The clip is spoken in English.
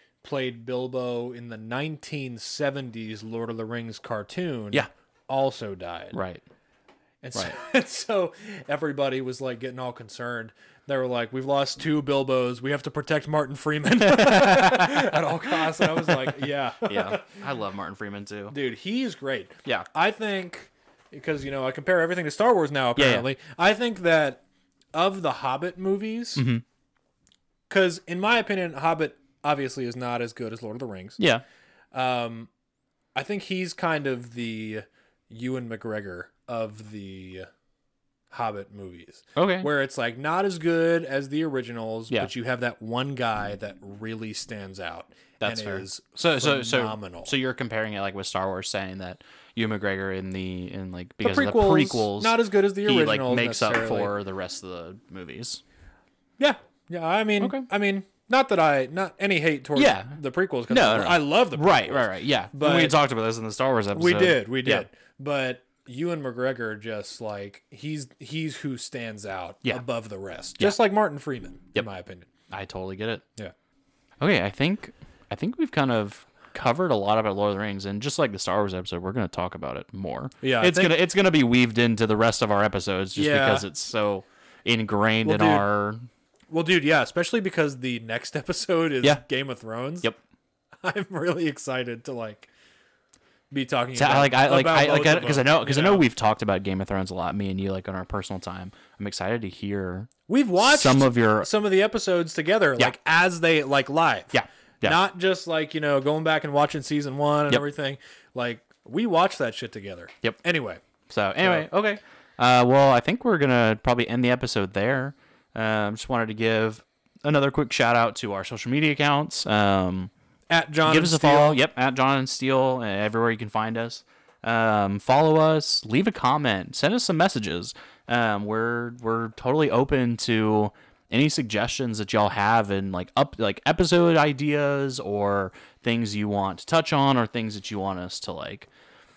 played Bilbo in the 1970s Lord of the Rings cartoon, Yeah. also died. right And so, and so everybody was like getting all concerned. They were like, "We've lost two Bilbos. We have to protect Martin Freeman at all costs." And I was like, "Yeah, yeah i love martin freeman too dude, he's great." yeah I think because you know I compare everything to Star Wars now. Yeah, yeah. Apparently, I think that of the Hobbit movies, Mm-hmm. because in my opinion, Hobbit obviously is not as good as Lord of the Rings. yeah Um, I think he's kind of the Ewan McGregor of the Hobbit movies, okay where it's like not as good as the originals, Yeah. but you have that one guy that really stands out. That's and fair. Is so so so phenomenal. so you're comparing it like with Star Wars, saying that Ewan McGregor in the in like because the of the prequels, not as good as the he originals. like makes up necessarily. for the rest of the movies. Yeah, yeah. I mean, Okay. I mean, not that I not any hate towards Yeah. the prequels. 'cause No, no, no. I love the prequels. Right, right, right. Yeah, but we But- talked about this in the Star Wars episode. We did, we did. Yeah. But Ewan McGregor just like he's he's who stands out Yeah. above the rest, just like Martin Freeman, in my opinion. I totally get it. Yeah, Okay, I think I think we've kind of covered a lot about Lord of the Rings, and just like the Star Wars episode, we're going to talk about it more. Yeah, I it's think- gonna it's gonna be weaved into the rest of our episodes just Yeah. because it's so ingrained in dude, our well, dude, yeah, especially because the next episode is Yeah. Game of Thrones. Yep. I'm really excited to like be talking. Yeah, about, like I like about I like both of because I them, know you because I know we've talked about Game of Thrones a lot, me and you like on our personal time. I'm excited to hear we've watched some of your some of the episodes together, Yeah. like as they like live. Yeah. Yeah. Not just like, you know, going back and watching season one and Yep. everything. Like we watched that shit together. Yep. Anyway. so anyway okay. Uh, well, I think we're gonna probably end the episode there. Um, just wanted to give another quick shout out to our social media accounts. Um, At John. give and us a Steel. follow. Yep, at John and Steele, uh, everywhere you can find us. Um, follow us, leave a comment, send us some messages. Um, we're we're totally open to any suggestions that y'all have and like up like episode ideas or things you want to touch on or things that you want us to like